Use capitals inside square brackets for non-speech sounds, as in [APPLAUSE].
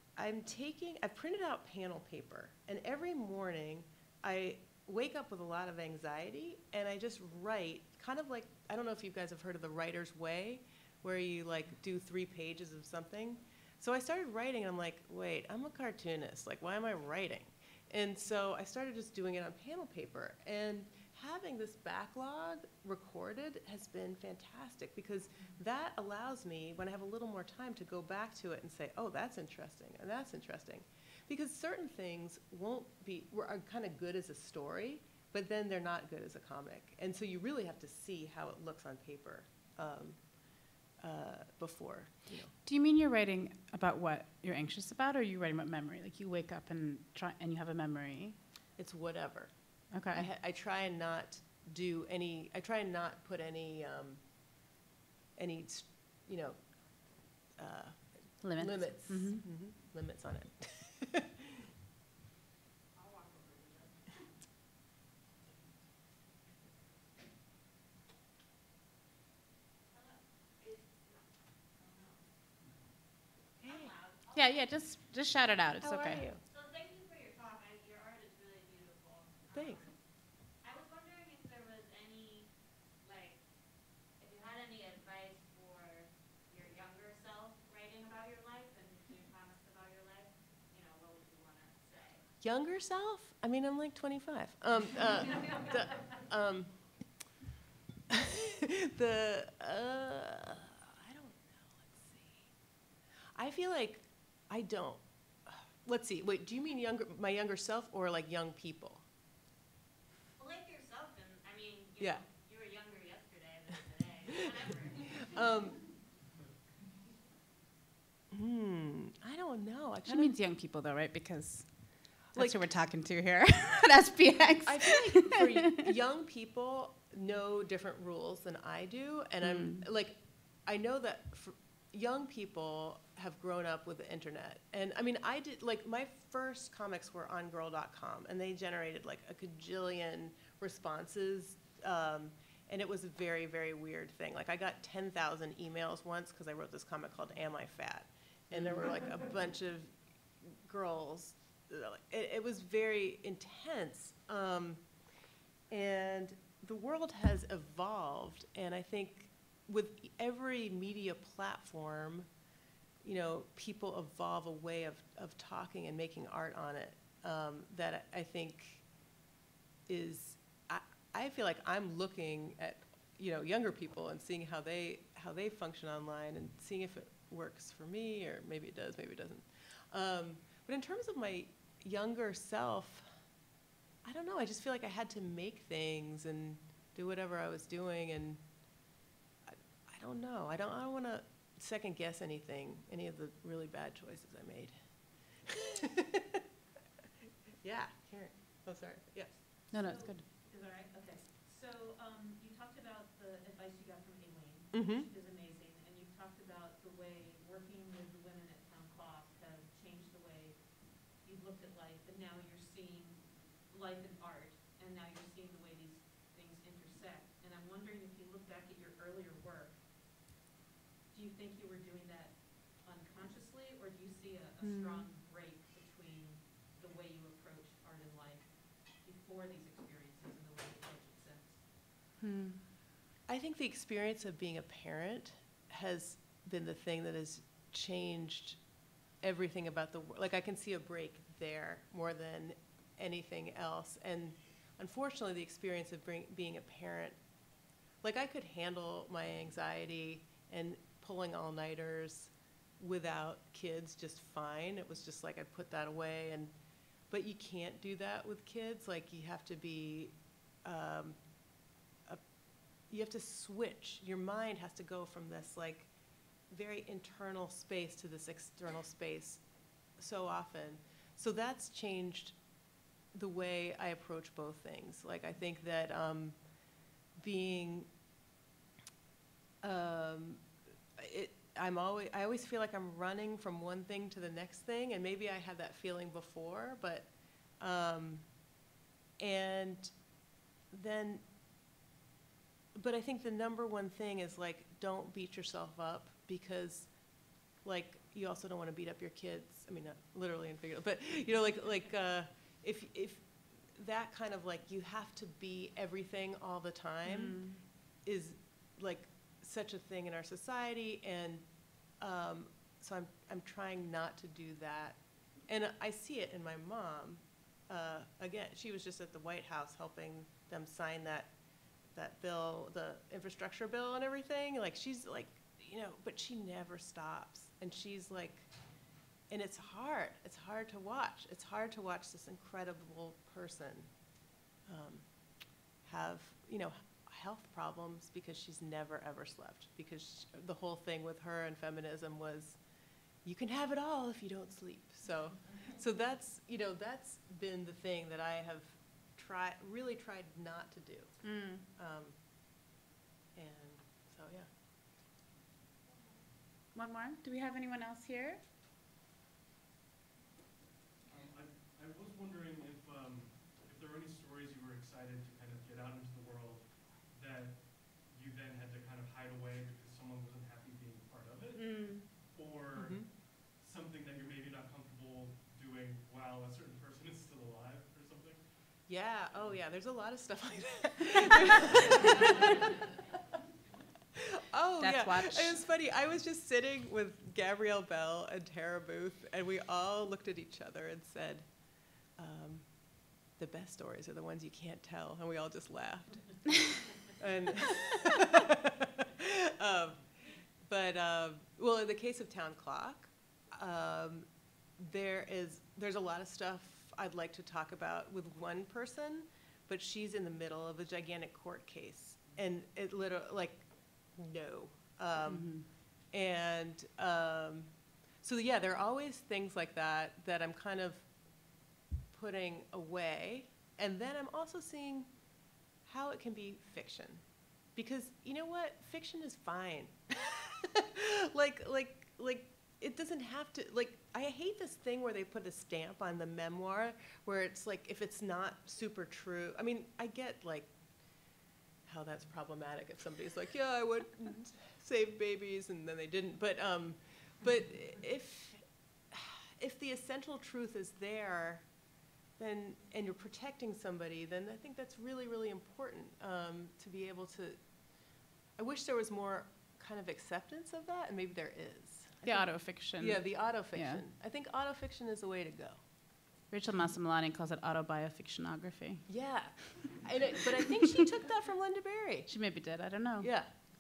I'm taking, I printed out panel paper, and every morning I wake up with a lot of anxiety, and I just write, kind of like, I don't know if you guys have heard of the writer's way, where you like do three pages of something. So I started writing, and I'm like, wait, I'm a cartoonist. Like, why am I writing? And so I started just doing it on panel paper. And having this backlog recorded has been fantastic because that allows me, when I have a little more time, to go back to it and say, oh, that's interesting, and that's interesting. Because certain things won't be, are kind of good as a story, but then they're not good as a comic. And so you really have to see how it looks on paper. Um, uh, before, you know. Do you mean you're writing about what you're anxious about, or are you writing about memory? Like you wake up and try, and you have a memory? It's whatever. I, Okay. ha- I try and not do any, I try and not put any, um, any, you know, uh, Limits. limits, Mhm. Mhm, limits on it. [LAUGHS] Yeah, yeah, just, just shout it out. It's How are okay. you? So thank you for your talk. I, your art is really beautiful. Um, Thanks. I was wondering if there was any, like, if you had any advice for your younger self writing about your life and doing comics about your life. You know, what would you want to say? Younger self? I mean, I'm like 25. Um, uh, the, um, [LAUGHS] the, uh, I don't know, let's see. I feel like I don't. Let's see, wait, do you mean younger, my younger self or like young people? Well, like yourself, and I mean, you Yeah. know, you were younger yesterday than today. [LAUGHS] Um, hmm, I don't know. I She means young people, though, right? Because that's Like- who we're talking to here [LAUGHS] at SPX. I feel like for [LAUGHS] young people know different rules than I do, and I'm like, I know that for young people have grown up with the internet, and I mean, I did like my first comics were on gURL.com, and they generated like a cajillion responses. Um, and it was a very, very weird thing. Like I got 10,000 emails once because I wrote this comic called "Am I Fat," and there were like a [LAUGHS] bunch of girls. It, it was very intense. Um, and the world has evolved, and I think with every media platform, you know, people evolve a way of, of talking and making art on it um, that I think is, I, I feel like I'm looking at, you know, younger people and seeing how they, how they function online and seeing if it works for me, or maybe it does, maybe it doesn't. Um, but in terms of my younger self, I don't know, I just feel like I had to make things and do whatever I was doing, and I, I don't know, I don't, I don't want to second guess anything, any of the really bad choices I made. [LAUGHS] Yeah, Karen, oh, sorry, yes. no, no, it's good. Is that right? Okay. So, um, you talked about the advice you got from Elaine, Mm-hmm. which is amazing, and you talked about the way working with the women at Town Clock have changed the way you've looked at life, and now you're seeing life in art, and now you're seeing the way these things intersect. And I'm wondering if you look back at your earlier work, do you think you were doing that unconsciously, or do you see a, a Hmm. strong break between the way you approach art and life before these experiences and the way you approach it since? Hmm. I think the experience of being a parent has been the thing that has changed everything about the world. Like I can see a break there more than anything else. And unfortunately, the experience of bring, being a parent, like I could handle my anxiety and pulling all nighters without kids just fine. It was just like I put that away and but you can't do that with kids. Like you have to be um, a you have to switch. Your mind has to go from this like very internal space to this external space so often. So that's changed the way I approach both things. Like I think that um, being um, it, I'm always, I always feel like I'm running from one thing to the next thing, and maybe I had that feeling before, but, um, and then, but I think the number one thing is like, don't beat yourself up, because, like, you also don't want to beat up your kids. I mean, not literally and figuratively, but you know, like, like, uh, if if that kind of like you have to be everything all the time is like such a thing in our society, and um, so I'm I'm trying not to do that, and I see it in my mom. Uh, again, she was just at the White House helping them sign that that bill, the infrastructure bill, and everything. Like she's like, you know, but she never stops, and she's like. And it's hard. It's hard to watch. It's hard to watch this incredible person um, have, you know, health problems because she's never ever slept. Because sh- the whole thing with her and feminism was, you can have it all if you don't sleep. So, so that's you know that's been the thing that I have tried really tried not to do. Mm. Um, and so yeah. One more? Do we have anyone else here? Um, I, I was wondering if, um, if there were any stories you were excited to kind of get out into the world that you then had to kind of hide away because someone wasn't happy being part of it? Mm. Or Mhm. something that you're maybe not comfortable doing while a certain person is still alive or something? Yeah, oh yeah, there's a lot of stuff like that. [LAUGHS] oh Death yeah, Watch. it was funny. I was just sitting with Gabrielle Bell and Tara Booth, and we all looked at each other and said, um, "The best stories are the ones you can't tell," and we all just laughed. [LAUGHS] and [LAUGHS] um, but um, well, in the case of Town Clock, um, there is there's a lot of stuff I'd like to talk about with one person, but she's in the middle of a gigantic court case, and it literally like no, um, and um, so yeah, there are always things like that that I'm kind of putting away, and then I'm also seeing how it can be fiction, because you know what, fiction is fine. [LAUGHS] like like like it doesn't have to like i hate this thing where they put a stamp on the memoir where it's like if it's not super true i mean i get like how that's problematic if somebody's like yeah i would save babies and then they didn't but um but if if the essential truth is there then and you're protecting somebody then i think that's really really important um, to be able to i wish there was more kind of acceptance of that and maybe there is The autofiction. yeah, the autofiction. I think autofiction is the way to go. Rachel Masilamani calls it autobiofictionography. Yeah, and it, but I think she [LAUGHS] took that from Lynda Barry. She maybe did. I don't know. Yeah,